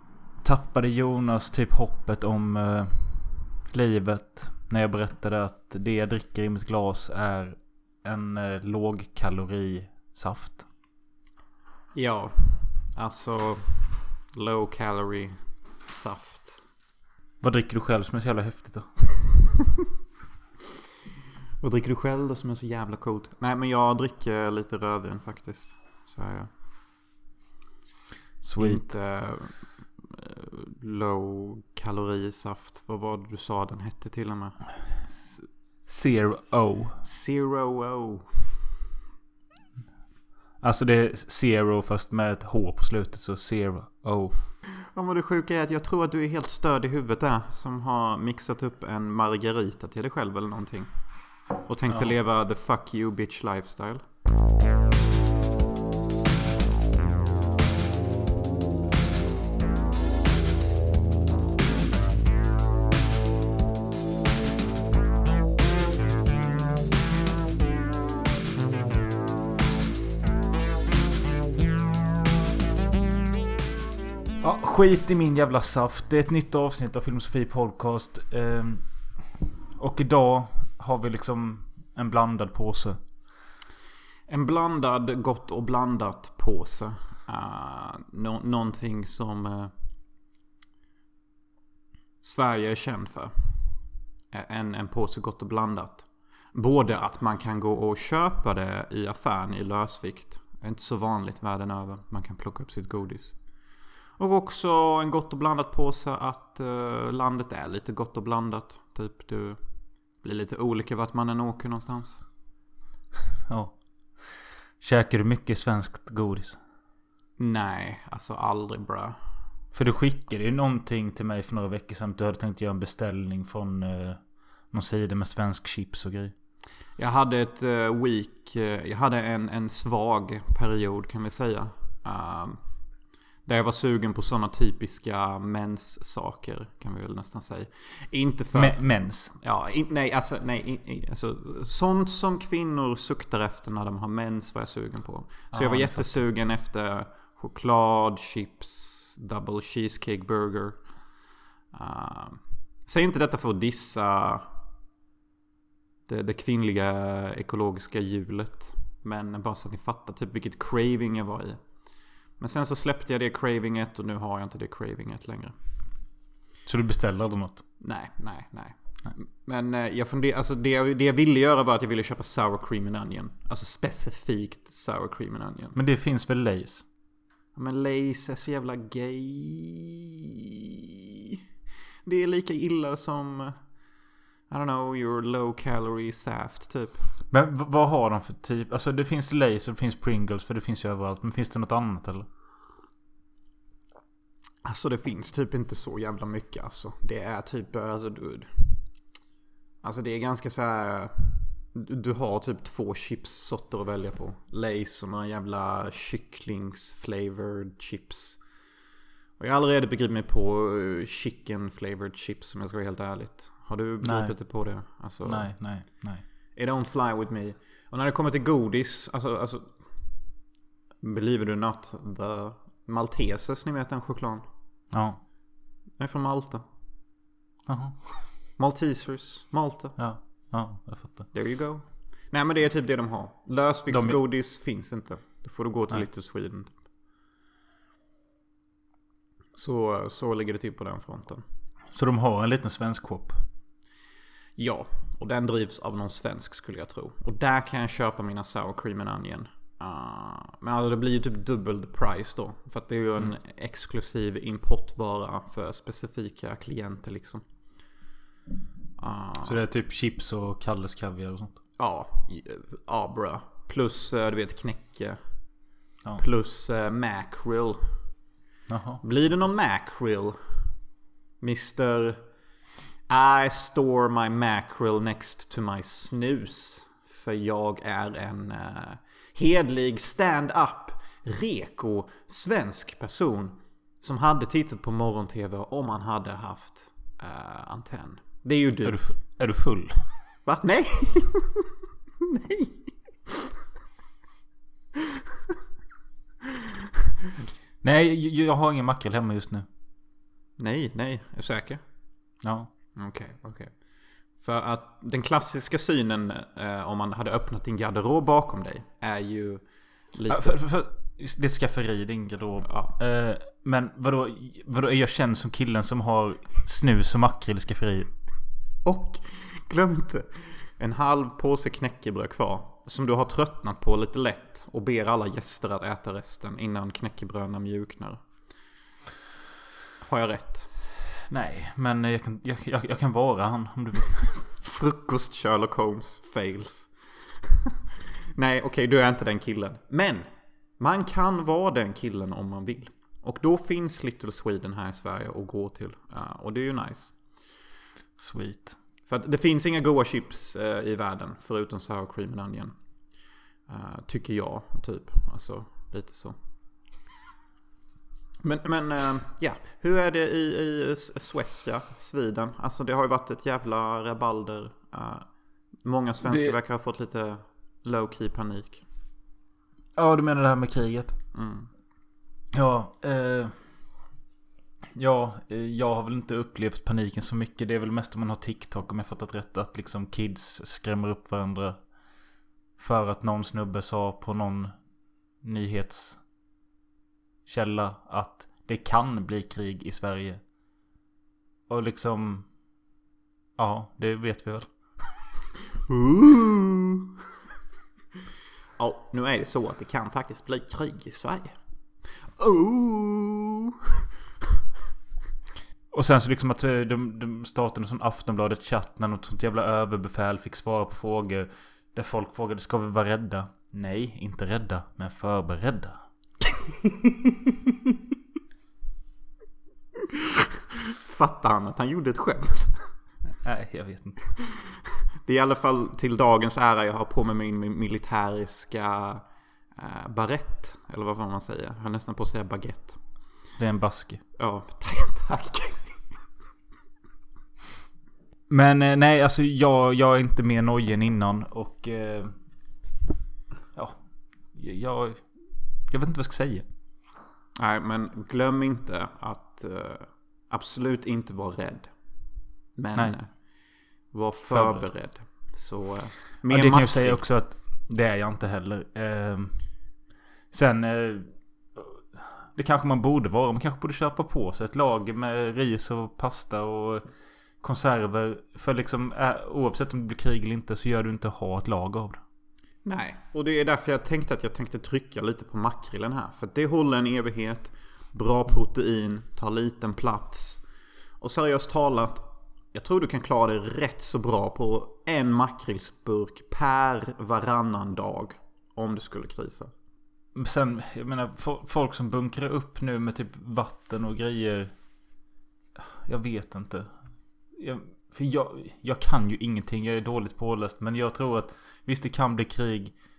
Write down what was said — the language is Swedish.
tappade Jonas typ hoppet om eh, livet. När jag berättade att det jag dricker i mitt glas är en eh, lågkalorisaft. Ja, alltså low calorie saft. Vad dricker du själv som är så jävla häftigt då? Vad dricker du själv då som är så jävla coolt? Nej men jag dricker lite rödvin faktiskt. Så är jag. Sweet. Inte eh, low kalorisaft. Vad var det du sa den hette till och med? Zero O. Zero O. Alltså det är zero fast med ett H på slutet så zero O. Ja men det sjuka är att jag tror att du är helt störd i huvudet där. Som har mixat upp en margarita till dig själv eller någonting. Och tänkte Ja. leva the fuck you bitch lifestyle. Skit i min jävla saft. Det är ett nytt avsnitt av Filmosofi Podcast. Ehm, och idag har vi liksom en blandad påse. En blandad gott och blandat påse. Eh, uh, no någonting som uh, Sverige är känd för. Eh, en, en påse gott och blandat. Både att man kan gå och köpa det i affären i lösvikt. Det är inte så vanligt världen över. Man kan plocka upp sitt godis. Och också en gott och blandat påse att eh, landet är lite gott och blandat. Typ du blir lite olika vart man än åker någonstans. Ja. Käkar du mycket svenskt godis? Nej, alltså aldrig bra. För du skickade ju någonting till mig för några veckor sedan. Du hade tänkt göra en beställning från eh, någon sida med svensk chips och grejer. Jag hade ett uh, week, eh, jag hade en, en svag period kan vi säga. Ehm, där jag var sugen på sådana typiska mens-saker kan vi väl nästan säga. Inte för Me- att... mens. Ja, in, nej, alltså, nej, in, alltså, sånt som kvinnor suktar efter när de har mens var jag sugen på. Så Ja, jag var jättesugen efter choklad, chips, double cheesecake burger. Uh, säg inte detta för att dissa det, det kvinnliga ekologiska hjulet. Men bara så att ni fattar typ vilket craving jag var i. Men sen så släppte jag det cravinget och nu har jag inte det cravinget längre. Så du beställer aldrig något? Nej, nej, nej. Men eh, jag funderar, alltså det jag, det jag ville göra var att jag ville köpa sour cream and onion. Alltså specifikt sour cream and onion. Men det finns väl Lays? Men Lays är så jävla gay. Det är lika illa som... eh, I don't know, your low calorie saft typ. Men vad har de för typ? Alltså det finns Lays och det finns Pringles för det finns ju överallt. Men finns det något annat eller? Alltså det finns typ inte så jävla mycket alltså. Det är typ, alltså du... Alltså det är ganska så här. Du har typ två chipssorter att välja på. Lays och några jävla kycklingsflavored chips. Och jag har aldrig begripit mig på eh, chicken flavored chips om jag ska vara helt ärligt. Har du begripit dig på det? Alltså, Nej, nej, nej. It don't fly with me. Och när det kommer till godis, alltså, alltså Believe it or not, the Maltesers, ni vet den chokladen. Ja. Den är från Malta. Jaha. Maltesers, Malta. Ja. Ja, jag fattar. There you go. Nej men det är typ det de har. Lösviktsgodis finns inte. Då får du gå till Nej. Little Sweden. Typ. Så, så ligger det till på den fronten. Så de har en liten svensk shop? Ja, och den drivs av någon svensk skulle jag tro. Och där kan jag köpa mina sour cream and onion. Ah, men alltså det blir ju typ dubbel price då. För att det är ju en exklusiv importvara för specifika klienter liksom. Ah, Så det är typ chips och Kalles kaviar och sånt? Ja, ja bra. Plus eh, du vet knäcke. Ja. Plus eh, mackerel. Jaha. Blir det någon mackerel? Mr. I store my mackerel next to my snus. För jag är en uh, hedlig stand-up, reko, svensk person. Som hade tittat på morgon-tv om han hade haft eh, antenn. Det är ju du. Är du, är du full? Va? Nej! Nej! Nej, jag, har ingen makrill hemma just nu. Nej, nej. Är du säker? Ja. Okej, okej. För att den klassiska synen eh, om man hade öppnat din garderob bakom dig är ju lite... Ja, För, för, för, ett skafferi, din garderob. Ja. Eh, men vadå, vadå, är jag känd som killen som har snus och makrill i skafferiet? Och glöm inte en halv påse knäckebröd kvar. Som du har tröttnat på lite lätt och ber alla gäster att äta resten innan knäckebröderna mjuknar. Har jag rätt? Nej, men jag kan, jag, jag, jag kan vara han om du vill. Frukost Sherlock Holmes fails. Nej, okej, du är inte den killen. Men man kan vara den killen om man vill. Och då finns Little Sweden här i Sverige att gå till. Ja, och det är ju nice. Sweet. För att det finns inga goda chips eh, i världen förutom sour cream and onion. Eh, tycker jag, typ. Alltså, lite så. Men, men eh, ja. Hur är det i, i Suecia, Sweden? Alltså det har ju varit ett jävla rabalder. Eh, många svenskar Det- verkar ha fått lite low key panik. Ja, du menar det här med kriget? Mm. Ja, eh, ja, eh, jag har väl inte upplevt paniken så mycket. Det är väl mest om man har TikTok om jag fattat rätt. Att liksom kids skrämmer upp varandra. För att någon snubbe sa på någon nyhetskälla att det kan bli krig i Sverige. Och liksom, ja, det vet vi väl. Ooh. Ja, nu är det så att det kan faktiskt bli krig i Sverige. Ooh. Och sen så liksom att eh, de, de startade en sån Aftonbladet chatt när något sånt jävla överbefäl fick svara på frågor. Där folk frågade, ska vi vara rädda? Nej, inte rädda, men förberedda. Fattar han att han gjorde ett skämt? Nej, jag vet inte. Det är i alla fall till dagens ära jag har på mig min militäriska äh, barett. Eller vad fan man säger. Jag har nästan på att säga baguette. Det är en baske. Ja, tack. Men eh, nej, alltså jag, jag är inte mer nojig än innan och... Eh, ja, jag... Jag vet inte vad jag ska säga. Nej, men glöm inte att eh, absolut inte vara rädd. Men Nej. eh, var Förberedd. förberedd. Så... Ja, mer det kan jag säga också att det är jag inte heller. Eh, sen... Det kanske man borde vara. Man kanske borde köpa på sig ett lager med ris och pasta och konserver. För liksom oavsett om det blir krig eller inte så gör du inte ha ett lager av det. Nej, och det är därför jag tänkte att jag tänkte trycka lite på makrillen här. För det håller en evighet. Bra protein, tar liten plats. Och seriöst talat, jag tror du kan klara dig rätt så bra på en makrillsburk per varannan dag. Om det skulle krisa. Sen, jag menar fo- folk som bunkrar upp nu med typ vatten och grejer. Jag vet inte. Jag, för jag, jag kan ju ingenting. Jag är dåligt påläst. Men jag tror att visst det kan bli krig.